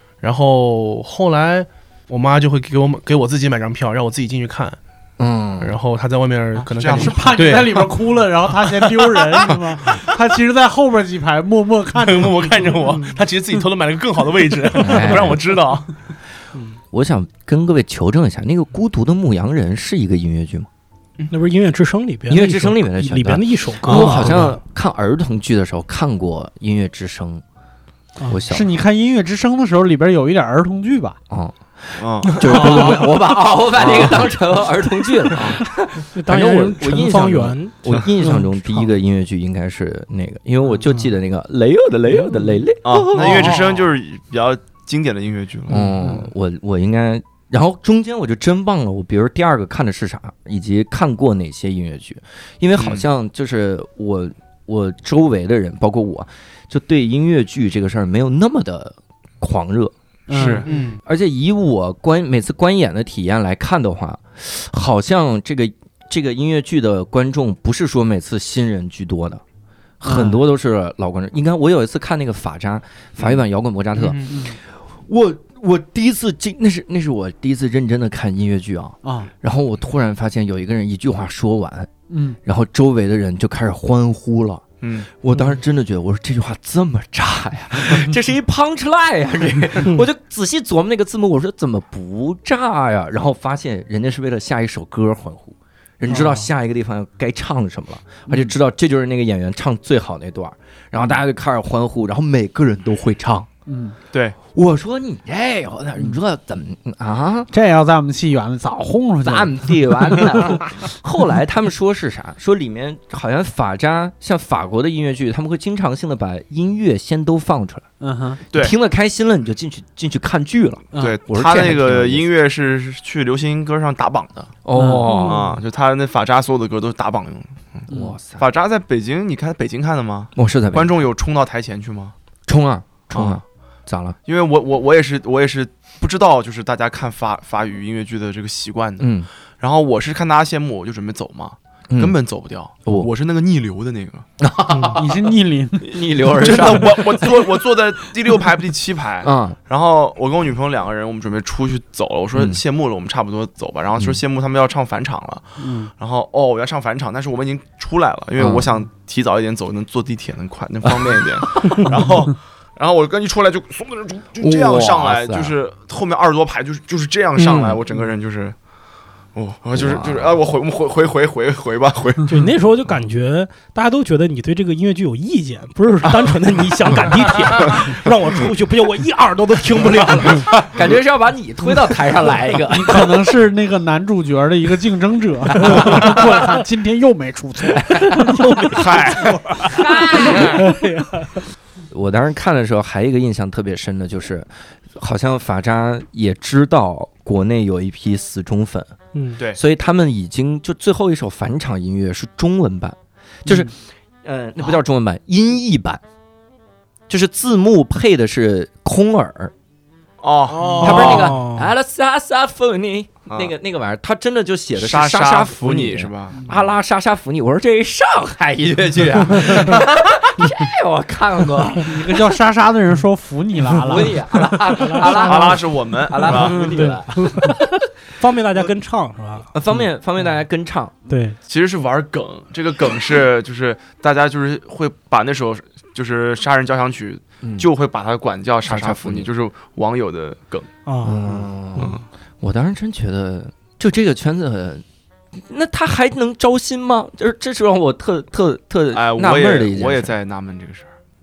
然后后来我妈就会给我买给我自己买张票，让我自己进去看，嗯，然后她在外面可能这样啊在是怕 你对在里边哭了，然后他先丢人是吗？ 他其实，在后边几排默默看着，默默看着我，她其实自己偷偷买了个更好的位置，哎不让我知道。我想跟各位求证一下，那个《孤独的牧羊人》是一个音乐剧吗？嗯那不是音乐之声里边的一首，音乐之声里面的选段里边的一首歌，我好像看儿童剧的时候看过《音乐之声》，哦我小是你看《音乐之声》的时候，里边有一点儿童剧吧？哦，嗯，就是我我把哦我把那个当成儿童剧了。哦对反当正我年我印陈象方中圆，我印象中第一个音乐剧应该是那个，因为我就记得那个雷欧的雷欧的雷雷。哦啊， 那音乐之声就是比较经典的音乐剧了。嗯，我我应该，然后中间我就真忘了，我比如第二个看的是啥，以及看过哪些音乐剧，因为好像就是我、我周围的人，包括我，就对音乐剧这个事儿没有那么的狂热，是嗯，而且以我观每次观演的体验来看的话，好像这个这个音乐剧的观众不是说每次新人居多的。很多都是老观众，你看我有一次看那个法扎法语版摇滚莫扎特，嗯我我第一次进，那是那是我第一次认真的看音乐剧啊，啊，然后我突然发现有一个人一句话说完，嗯，然后周围的人就开始欢呼了。嗯，我当时真的觉得，我说这句话这么炸呀， 嗯这是一 punch line 呀！这，我就仔细琢磨那个字幕，我说怎么不炸呀？然后发现人家是为了下一首歌欢呼，人知道下一个地方该唱什么了，而且知道这就是那个演员唱最好那段儿，然后大家就开始欢呼，然后每个人都会唱。嗯，对，我说你这有点儿，你这怎么啊？这要在我们戏园子早轰出去咱了。们地完 了。后来他们说是啥？说里面好像法扎像法国的音乐剧，他们会经常性的把音乐先都放出来，嗯哼，对听得开心了你就进去进去看剧了。对我说他这还那挺有个意思音乐是去流行歌上打榜的哦，啊，就他那法扎所有的歌都是打榜用的。哇塞！法扎在北京，你看北京看的吗？我哦是在观众有冲到台前去吗？冲啊冲啊！咋了？因为我我我也是我也是不知道，就是大家看法法语音乐剧的这个习惯的。嗯，然后我是看大家羡慕，我就准备走嘛，根本走不掉。哦我是那个逆流的那个，你是逆鳞， 逆流而 真的，我我坐我坐在第六排不第七排，啊！然后我跟我女朋友两个人，我们准备出去走了。我说嗯谢幕了，我们差不多走吧。然后说嗯谢幕他们要唱返场了，嗯，然后哦我要唱返场，但是我们已经出来了，因为嗯我想提早一点走，能坐地铁能快能方便一点。然后然后我跟一出来就嗖的就就这样上来，哇塞就是后面二十多排就是就是这样上来，嗯我整个人就是。哦，我就是哇就是啊，我回我们回回回回回吧，回 就那时候就感觉大家都觉得你对这个音乐剧有意见，不是单纯的你想赶地铁让我出去，不行，我一耳朵都听不了了。感觉是要把你推到台上来一 个。你可能是那个男主角的一个竞 争者。过来看，今天又没出错， 嗨，我当时看的时候，还有一个印象特别深的就是，好像法扎也知道国内有一批死忠粉，嗯，对所以他们已经就最后一首返场音乐是中文版，就是，呃，那不叫中文版，音译版，就是字幕配的是空耳， 哦，他不是那个哦阿拉斯阿萨福尼啊那个那个玩意儿，他真的就写的是莎莎莎扶你是？吧？阿拉莎莎扶你，我说这是上海音乐剧 啊， 这我看过，一个叫莎莎的人 说服你了，阿 拉扶你阿拉阿拉阿拉是我们，阿拉是吧扶你了。方便大家跟唱是吧？呃方便方便大家跟唱，对，其实是玩梗，这个梗是就是大家就是会把那首就是杀人交响曲嗯就会把它管叫杀莎杀莎夫夫女女，就是网友的梗。啊，哦嗯，我当时真觉得，就这个圈子，那他还能招新吗？就是这是让我特特特哎，呃纳我闷儿的一件也事。我也在纳闷这个事儿。